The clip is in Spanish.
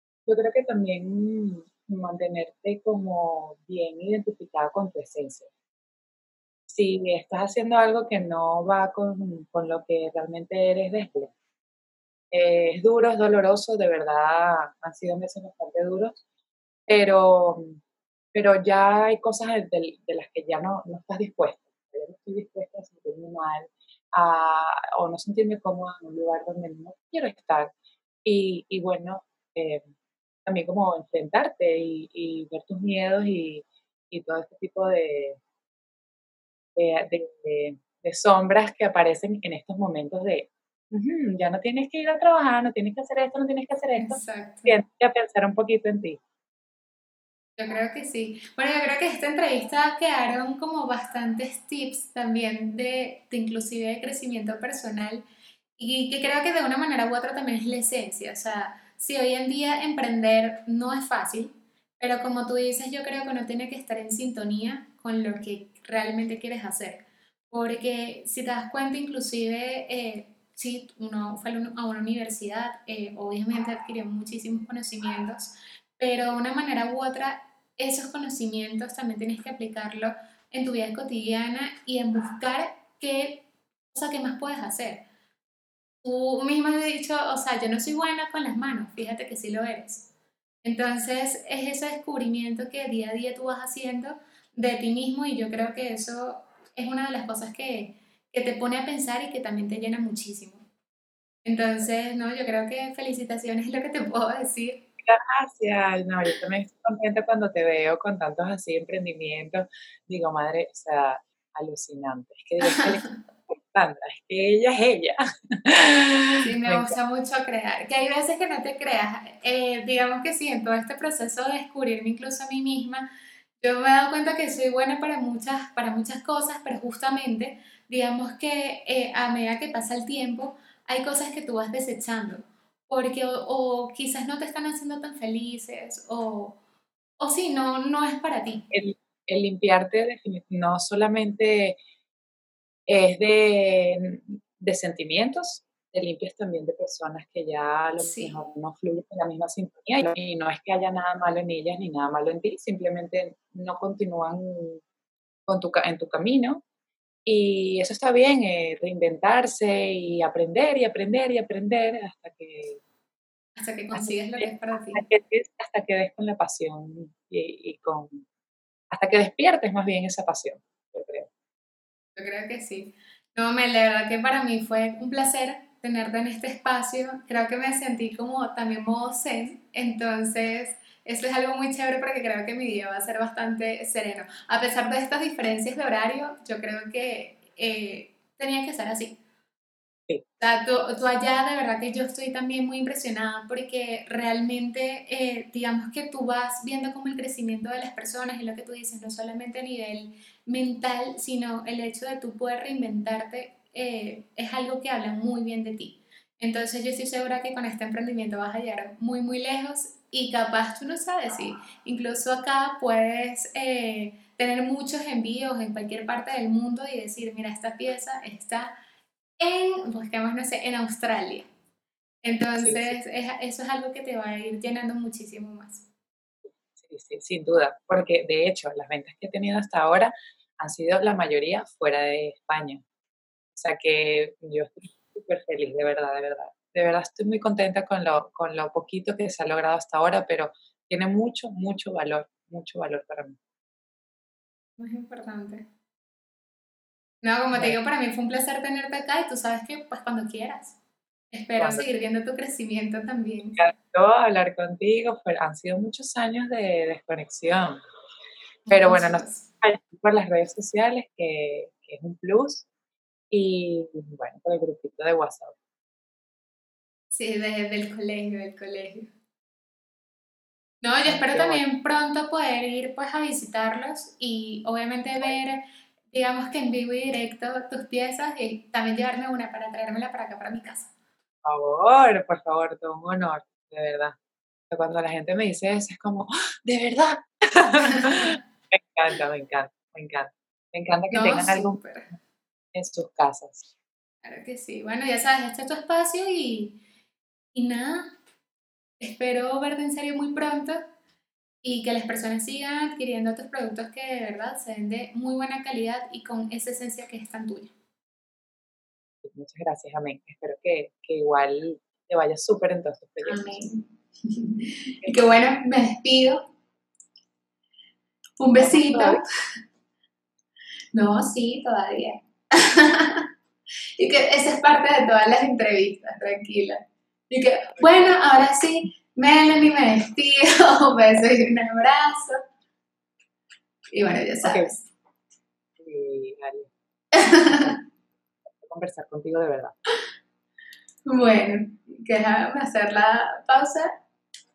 Yo creo que también mantenerte como bien identificada con tu esencia si estás haciendo algo que no va con, con lo que realmente eres, déjalo. Eh, es duro, es doloroso, de verdad han sido meses bastante duros, pero, pero ya hay cosas de, de las que ya no, no estás dispuesta. Yo no estoy dispuesta a sentirme mal a, o no sentirme cómoda en un lugar donde no quiero estar. Y, y bueno, eh, también como enfrentarte y, y, ver tus miedos y, y todo este tipo de, de, sombras que aparecen en estos momentos de, ya no tienes que ir a trabajar, no tienes que hacer esto, no tienes que hacer esto. Tienes que pensar un poquito en ti. Yo creo que sí. Bueno, yo creo que esta entrevista quedaron como bastantes tips también de, de inclusive de crecimiento personal y que creo que de una manera u otra también es la esencia. O sea, si hoy en día emprender no es fácil, pero como tú dices, yo creo que uno tiene que estar en sintonía con lo que realmente quieres hacer. Porque si te das cuenta, inclusive, eh, si uno fue a una universidad, eh, obviamente adquirió muchísimos conocimientos, pero de una manera u otra, esos conocimientos también tienes que aplicarlo en tu vida cotidiana y en buscar qué, o sea, qué más puedes hacer. Tú misma has dicho, o sea, yo no soy buena con las manos, fíjate que sí lo eres. Entonces, es ese descubrimiento que día a día tú vas haciendo de ti mismo y yo creo que eso es una de las cosas que, que te pone a pensar y que también te llena muchísimo. Entonces, no, yo creo que felicitaciones es lo que te puedo decir. Gracias, no, yo también estoy contenta cuando te veo con tantos así emprendimientos. Digo, madre, o sea, alucinante. Es que, es que ella es ella. Sí, me, gusta mucho crear. Que hay veces que no te creas. Eh, digamos que sí, en todo este proceso de descubrirme incluso a mí misma, yo me he dado cuenta que soy buena para muchas, para muchas cosas, pero justamente, digamos que eh, a medida que pasa el tiempo, hay cosas que tú vas desechando, porque o, quizás no te están haciendo tan felices, o, o sí, no, no es para ti. El, el limpiarte no solamente es de, de sentimientos, te limpias también de personas que ya a lo mejor no fluyen en la misma sintonía y no es que haya nada malo en ellas ni nada malo en ti, simplemente no continúan con tu, en tu camino y eso está bien, eh, reinventarse y aprender y aprender y aprender hasta que... Hasta que consigues lo que es para ti. Hasta que, des con la pasión y, y, con... Hasta que despiertes más bien esa pasión. Yo creo que sí. No, me, la verdad que para mí fue un placer tenerte en este espacio. Creo que me sentí como también modo zen, entonces eso es algo muy chévere porque creo que mi día va a ser bastante sereno. A pesar de estas diferencias de horario, yo creo que eh, tenía que ser así. Sí. O sea, tú, allá de verdad que yo estoy también muy impresionada porque realmente eh, digamos que tú vas viendo como el crecimiento de las personas y lo que tú dices, no solamente a nivel mental, sino el hecho de tú poder reinventarte eh, es algo que habla muy bien de ti. Entonces yo estoy segura que con este emprendimiento vas a llegar muy, muy lejos y capaz tú no sabes si incluso acá puedes eh, tener muchos envíos en cualquier parte del mundo y decir, mira, esta pieza está en, busquemos, no sé, en Australia. Entonces eso es algo que te va a ir llenando muchísimo más. Sin duda, porque de hecho las ventas que he tenido hasta ahora han sido la mayoría fuera de España. O sea que yo estoy súper feliz, de verdad, de verdad. De verdad estoy muy contenta con lo, con lo poquito que se ha logrado hasta ahora, pero tiene mucho, mucho valor, mucho valor para mí. Muy importante. No, como te digo, para mí fue un placer tenerte acá y tú sabes que pues cuando quieras. Espero seguir viendo tu crecimiento también. Me encantó hablar contigo, han sido muchos años de desconexión. Pero bueno, nos por las redes sociales, que, es un plus, y bueno, por el grupito de WhatsApp. Sí, desde el colegio, del colegio. No, yo espero también pronto poder ir pues a visitarlos y obviamente ver, digamos que en vivo y directo tus piezas y también llevarme una para traérmela para acá, para mi casa. Por favor, por favor, todo un honor, de verdad. Cuando la gente me dice eso es como, ¡Ah! ¿de verdad? me encanta, me encanta, me encanta. Me encanta que tengan algo en sus casas. Claro que sí. Bueno, ya sabes, este es tu espacio y, y nada, Espero verte en serio muy pronto y que las personas sigan adquiriendo tus productos que de verdad se den de muy buena calidad y con esa esencia que es tan tuya. Muchas gracias, amén. Espero que, que igual te vaya súper en todos tus proyectos. Amén. y que bueno, me despido. Un besito. No, sí, todavía. y que esa es parte de todas las entrevistas, tranquila. Y que, bueno, ahora sí, Melanie, me despido, un beso y un abrazo. Y bueno, ya sabes. Sí, conversar contigo de verdad. Bueno, déjame hacer la pausa.